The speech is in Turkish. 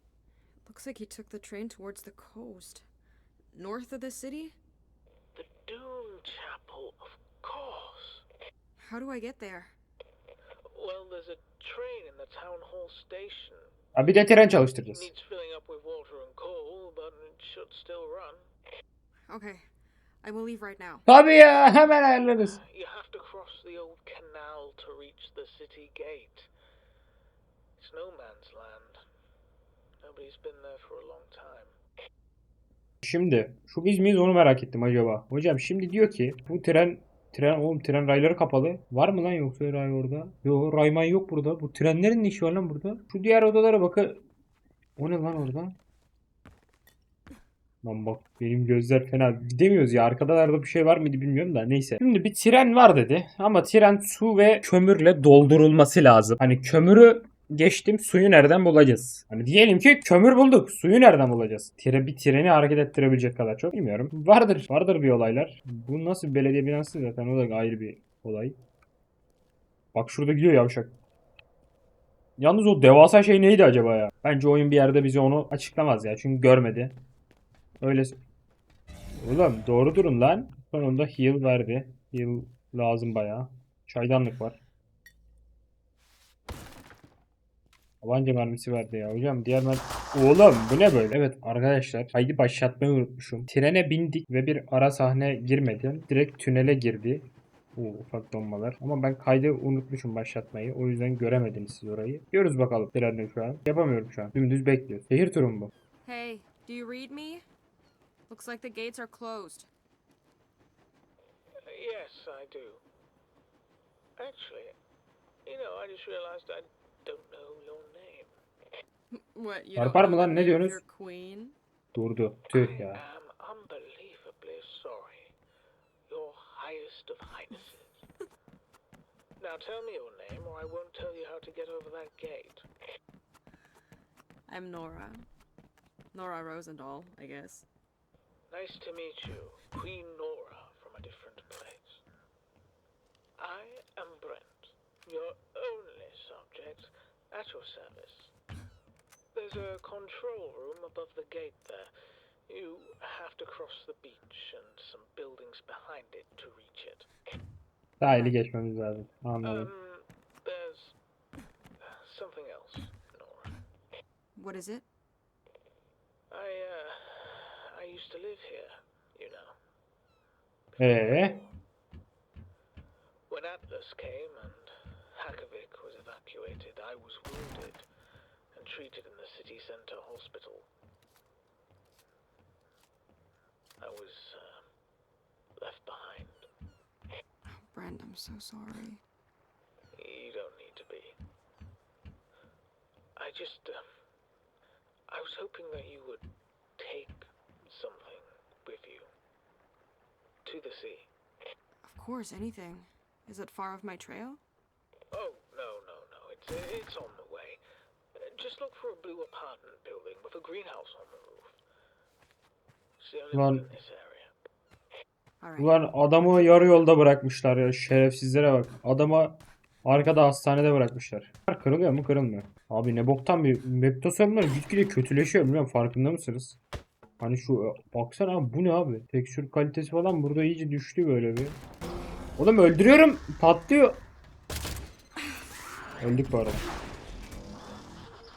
looks like he took the train towards the coast. North of the city? The Doom Chapel, of course. How do I get there? Well, there's a train in the town hall station. Ha, bir de tren çalıştıracağız. Needs filling up with water and coal, but it should still run. Okay, I will leave right now. Tabii ya hemen ayarlarız. You have to cross the old canal to reach the city gate. It's no man's land. Nobody's been there for a long time. Şimdi şu biz miyiz onu merak ettim acaba. Hocam şimdi diyor ki bu tren tren oğlum tren rayları kapalı. Var mı lan yoksa ray orada? Yok rayman yok burada. Bu trenlerin ne işi var lan burada? Şu diğer odalara bakın. O ne lan orada? Lan bak benim gözler fena. Gidemiyoruz ya. Arkalarda bir şey var mıydı bilmiyorum da neyse. Şimdi bir tren var dedi. Ama tren su ve kömürle doldurulması lazım. Hani kömürü geçtim suyu nereden bulacağız? Hani diyelim ki kömür bulduk. Suyu nereden bulacağız? Tire, bir treni hareket ettirebilecek kadar çok bilmiyorum. Vardır. Vardır bir olaylar. Bu nasıl belediye binası zaten o da ayrı bir olay. Bak şurada gidiyor yavşak. Yalnız o devasa şey neydi acaba ya? Bence oyun bir yerde bize onu açıklamaz ya. Çünkü görmedi. Öyle. Oğlum doğru durun lan. Sonunda heal verdi. Heal lazım bayağı. Çaydanlık var. Tabanca mermisi verdi ya. Hocam diğer mer... Oğlum bu ne böyle? Evet arkadaşlar kaydı başlatmayı unutmuşum. Trene bindik ve bir ara sahne girmedi. Direkt tünele girdi. Oo, ufak donmalar. Ama ben kaydı unutmuşum başlatmayı. O yüzden göremediniz siz orayı. Diyoruz bakalım trende şu an. Yapamıyorum şu an. Dümdüz bekliyor. Şehir turu mu bu? Hey, do you read me? Looks like the gates are closed. Uh, yes, I do. Actually, you know, I just realized I don't know your name. What, you Çarpar don't mı know lan? the Ne name diyorsunuz? your queen? Durdu. Tüh I ya. am unbelievably sorry. Your highest of highnesses. now tell me your name, or I won't tell you how to get over that gate. I'm Nora. Nora Rosendahl, I guess. Nice to meet you, Queen Nora from a different place. I am Brent, your only subject, at your service. There's a control room above the gate there. You have to cross the beach and some buildings behind it to reach it. Sahili geçmemiz lazım. Anladım. Um, there's something else, Nora. What is it? I, uh, I used to live here, you know. Ee, When Atlas came and Hakovic was evacuated, I was wounded and treated in the city center hospital. I was uh, left behind. Brent, I'm so sorry. You don't need to be. I just, um, I was hoping that you would to the sea. Of course, anything. Is it far off my trail? Oh, no, no, no. It's it's on the way. Uh, Just look for a blue apartment building with a greenhouse on the roof. It's the only one in this area. Ulan adamı yarı yolda bırakmışlar ya. Şerefsizlere bak. Adama arkada hastanede bırakmışlar. Kırılıyor mu? Kırılmıyor. Abi ne boktan bir Mepto serverlar gitgide kötüleşiyor bilmiyorum farkında mısınız? Hani şu baksana abi bu ne abi? Tekstür kalitesi falan burada iyice düştü böyle bir. Oğlum öldürüyorum. Patlıyor. Öldük bu arada.